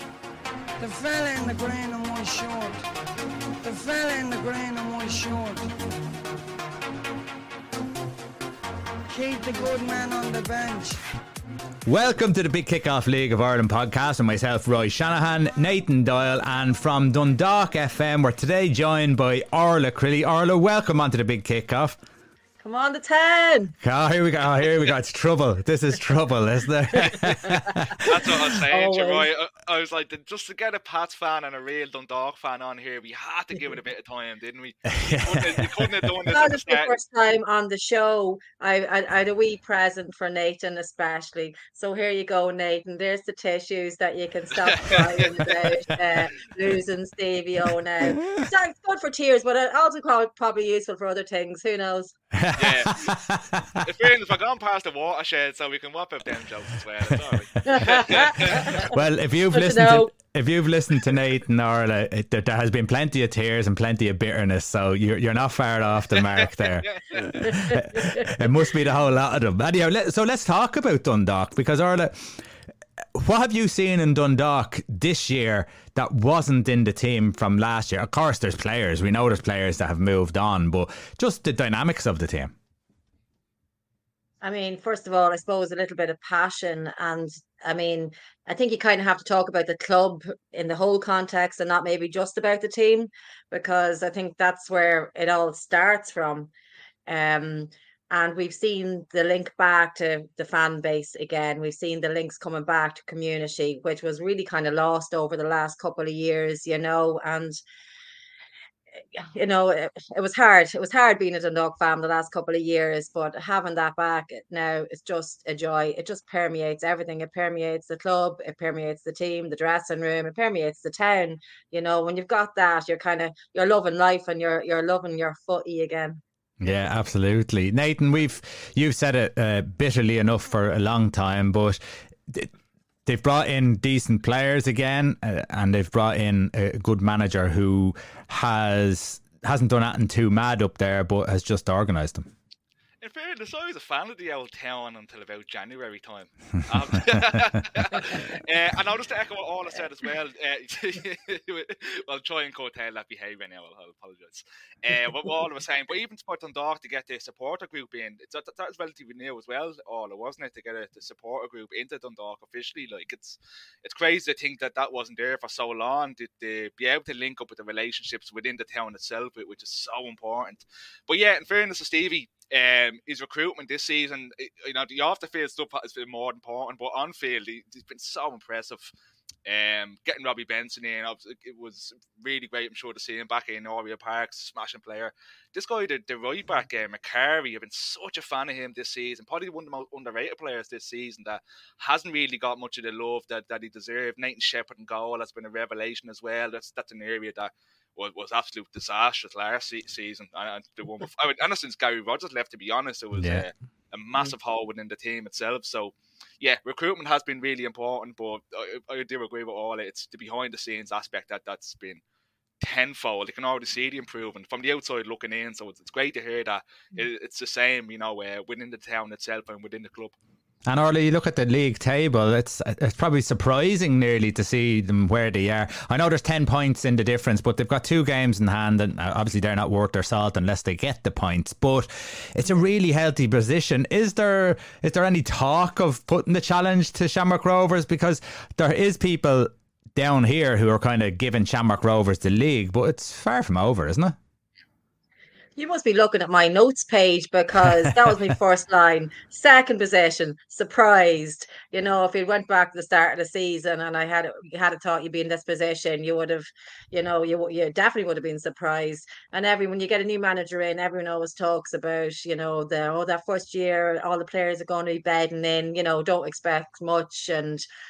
The fella in the green and white short. The fella in the green and white short. Keep the good man on the bench. Welcome to the Big Kickoff League of Ireland podcast with myself, Roy Shanahan, Nathan Doyle, and from Dundalk FM, we're today joined by Orla Crilly. Orla, welcome onto the Big Kickoff. Come on, the 10. Oh, here we go. Oh, here we go. It's trouble. This is trouble, isn't it? That's what I was saying, to. Roy. I, I was like, just to get a Pats fan and a real Dundalk fan on here, we had to give it a bit of time, didn't we? You couldn't, have- you couldn't have done this Not at the just the start. first time on the show. I, I, I had a wee present for Nathan, especially. So here you go, Nathan. There's the tissues that you can stop crying about uh, losing Stevie O now. It's it's good for tears, but it also probably useful for other things. Who knows? Yeah. In fairness, we're going past the watershed, so we can whop up them jokes as well. It's well, if you've Good listened to, know. if you've listened to Nathan Orla, it, there, there has been plenty of tears and plenty of bitterness, so you're you're not far off the mark there. it must be the whole lot of them. Anyhow, let, so let's talk about Dundalk because Orla, what have you seen in Dundalk this year that wasn't in the team from last year? Of course, there's players. We know there's players that have moved on, but just the dynamics of the team. I mean, first of all, I suppose a little bit of passion. And I mean, I think you kind of have to talk about the club in the whole context and not maybe just about the team, because I think that's where it all starts from. Um, and we've seen the link back to the fan base again. We've seen the links coming back to community, which was really kind of lost over the last couple of years, you know. And you know, it, it was hard. It was hard being a Dundalk fan the last couple of years, but having that back now it's just a joy. It just permeates everything. It permeates the club, it permeates the team, the dressing room, it permeates the town. You know, when you've got that, you're kind of you're loving life and you're you're loving your footy again. Yeah, absolutely, Nathan. We've you've said it uh, bitterly enough for a long time, but th- they've brought in decent players again, uh, and they've brought in a good manager who has hasn't done anything too mad up there, but has just organised them. In fairness, I was a fan of the old town until about January time. Um, uh, and I'll just echo what Orla said as well. Uh, well, try and curtail that behaviour now. I'll, I'll apologise. Uh, what Orla was saying, but even for Dundalk to get the supporter group in, it's, that, that was relatively new as well, Orla, wasn't it? To get a, the supporter group into Dundalk officially, like it's it's crazy to think that that wasn't there for so long. To, to be able to link up with the relationships within the town itself, which is so important. But yeah, in fairness to Stevie, um, his recruitment this season, you know, the off the field stuff has been more important, but on field, he, he's been so impressive. Um, getting Robbie Benson in, it was really great. I'm sure to see him back in Oriel Park, smashing player. This guy, the, the right back, uh, Macari, I've been such a fan of him this season. Probably one of the most underrated players this season that hasn't really got much of the love that, that he deserved. Nathan Shepherd and goal has been a revelation as well. That's that's an area that was, was absolute disastrous last se- season. And the one before, I mean, and since Gary Rogers left, to be honest, it was Yeah. uh, a massive hole within the team itself. So, yeah, recruitment has been really important, but I, I do agree with all. It's the behind the scenes aspect that that's been tenfold. You can already see the improvement from the outside looking in. So it's, it's great to hear that it, it's the same, you know, uh, within the town itself and within the club. And Orla, you look at the league table, it's it's probably surprising nearly to see them where they are. I know there's 10 points in the difference, but they've got two games in hand, and uh, obviously they're not worth their salt unless they get the points. But it's a really healthy position. Is there is there any talk of putting the challenge to Shamrock Rovers? Because there is people down here who are kind of giving Shamrock Rovers the league, but it's far from over, isn't it? You must be looking at my notes page because that was my first line. Second possession, surprised. You know, if it went back to the start of the season and I had you had a thought you'd be in this position, you would have, you know, you you definitely would have been surprised. And everyone, you get a new manager in, everyone always talks about, you know, the oh that first year, all the players are going to be bedding in. You know, don't expect much and